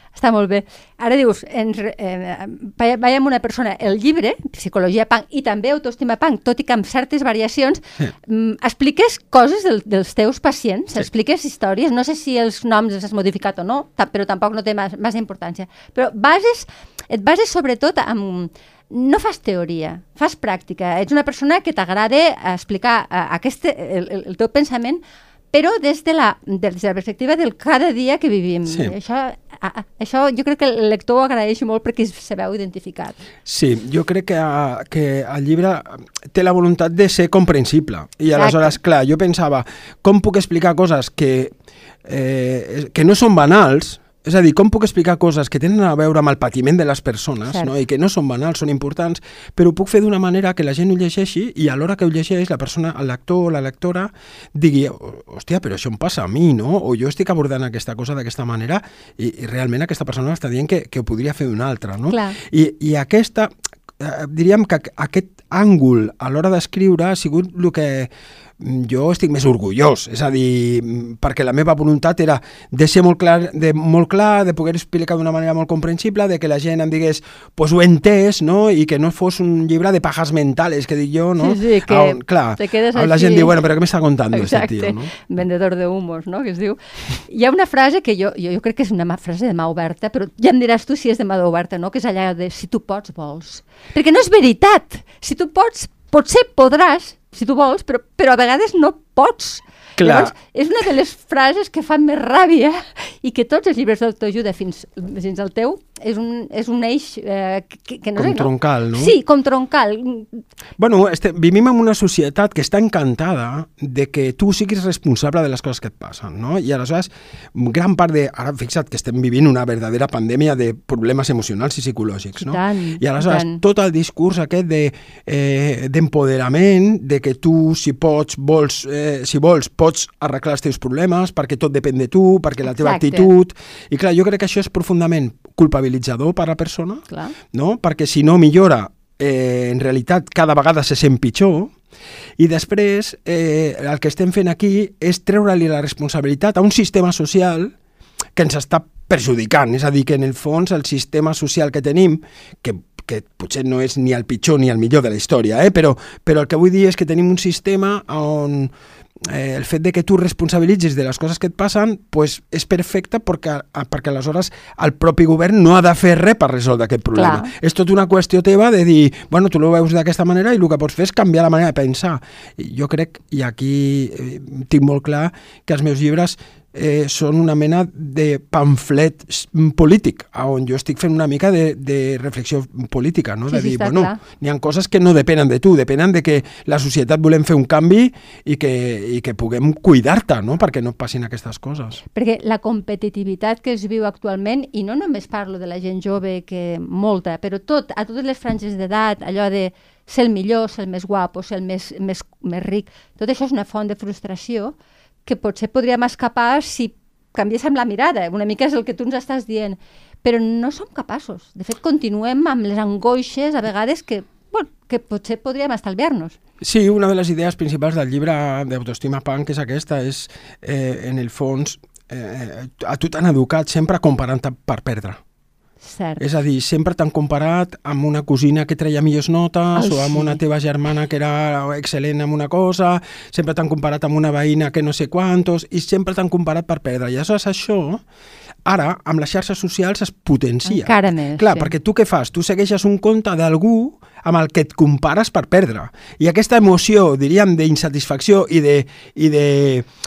Està molt bé. Ara dius, ens, eh, veiem una persona, el llibre, Psicologia Punk, i també Autoestima Punk, tot i que amb certes variacions, Sí. mm, expliques coses del, dels teus pacients, expliques històries, no sé si els noms els has modificat o no, però tampoc no té mas- massa importància. Però bases, et bases sobretot amb... No fas teoria, fas pràctica. Ets una persona que t'agrada explicar eh, aquest, el, el, el teu pensament però des de, la, des de la perspectiva del cada dia que vivim. Sí. Això, a, a, això jo crec que el lector ho agraeix molt perquè se veu identificat. Sí, jo crec que, a, que el llibre té la voluntat de ser comprensible. I Exacte. aleshores, clar, jo pensava, com puc explicar coses que, eh, que no són banals, és a dir, com puc explicar coses que tenen a veure amb el patiment de les persones Cert. no? i que no són banals, són importants, però ho puc fer d'una manera que la gent ho llegeixi i a l'hora que ho llegeix la persona, el lector o la lectora digui, hòstia, però això em passa a mi, no? O jo estic abordant aquesta cosa d'aquesta manera i, i realment aquesta persona està dient que, que ho podria fer d'una altra, no? Clar. I, i aquesta, eh, diríem que aqu- aquest àngul a l'hora d'escriure ha sigut el que jo estic més orgullós, és a dir, perquè la meva voluntat era de ser molt clar, de, molt clar, de poder explicar d'una manera molt comprensible, de que la gent em digués, pues ho he entès, no?, i que no fos un llibre de pajas mentales, que dic jo, no? Sí, sí, que on, clar, te quedes on la així. gent diu, bueno, però què m'està contant aquest tio, no? vendedor de humos, no?, que es diu. Hi ha una frase que jo, jo, jo crec que és una frase de mà oberta, però ja em diràs tu si és de mà oberta, no?, que és allà de si tu pots, vols. Perquè no és veritat. Si tu pots, potser podràs, si tu vols, però, però a vegades no pots. Clar. Llavors, és una de les frases que fan més ràbia i que tots els llibres d'autoajuda fins, fins al teu és un, és un eix eh, que, que no Com sé, troncal, no? Sí, com troncal. Bueno, este, vivim en una societat que està encantada de que tu siguis responsable de les coses que et passen, no? I aleshores, gran part de... Ara, fixa't que estem vivint una verdadera pandèmia de problemes emocionals i psicològics, I no? tant, I aleshores, i tant. tot el discurs aquest de, eh, d'empoderament, de que tu, si pots, vols, eh, si vols, pots arreglar els teus problemes, perquè tot depèn de tu, perquè la teva Exacte. actitud... I clar, jo crec que això és profundament culpabilitzador per a la persona, Clar. no? perquè si no millora, eh, en realitat cada vegada se sent pitjor, i després eh, el que estem fent aquí és treure-li la responsabilitat a un sistema social que ens està perjudicant, és a dir, que en el fons el sistema social que tenim, que que potser no és ni el pitjor ni el millor de la història, eh? però, però el que vull dir és que tenim un sistema on eh, el fet de que tu responsabilitzis de les coses que et passen pues, és perfecte perquè, perquè aleshores el propi govern no ha de fer res per resoldre aquest problema. Clar. És tot una qüestió teva de dir, bueno, tu ho veus d'aquesta manera i el que pots fer és canviar la manera de pensar. Jo crec, i aquí eh, tinc molt clar, que els meus llibres eh, són una mena de pamflet polític, on jo estic fent una mica de, de reflexió política, no? Sí, de sí, dir, està bueno, n'hi ha coses que no depenen de tu, depenen de que la societat volem fer un canvi i que, i que puguem cuidar-te, no?, perquè no passin aquestes coses. Perquè la competitivitat que es viu actualment, i no només parlo de la gent jove, que molta, però tot, a totes les franges d'edat, allò de ser el millor, ser el més guapo, ser el més, més, més ric, tot això és una font de frustració que potser podríem escapar si canviéssim la mirada. Una mica és el que tu ens estàs dient. Però no som capaços. De fet, continuem amb les angoixes, a vegades, que, bueno, que potser podríem estalviar-nos. Sí, una de les idees principals del llibre d'autoestima punk és aquesta, és, eh, en el fons, eh, a tu t'han educat sempre comparant-te per perdre. Cert. És a dir, sempre t'han comparat amb una cosina que treia millors notes Ai, o amb sí. una teva germana que era excel·lent en una cosa, sempre t'han comparat amb una veïna que no sé quantos i sempre t'han comparat per perdre. I aleshores això, ara, amb les xarxes socials es potencia. Encara més, Clar, sí. perquè tu què fas? Tu segueixes un compte d'algú amb el que et compares per perdre. I aquesta emoció, diríem, d'insatisfacció i de, i de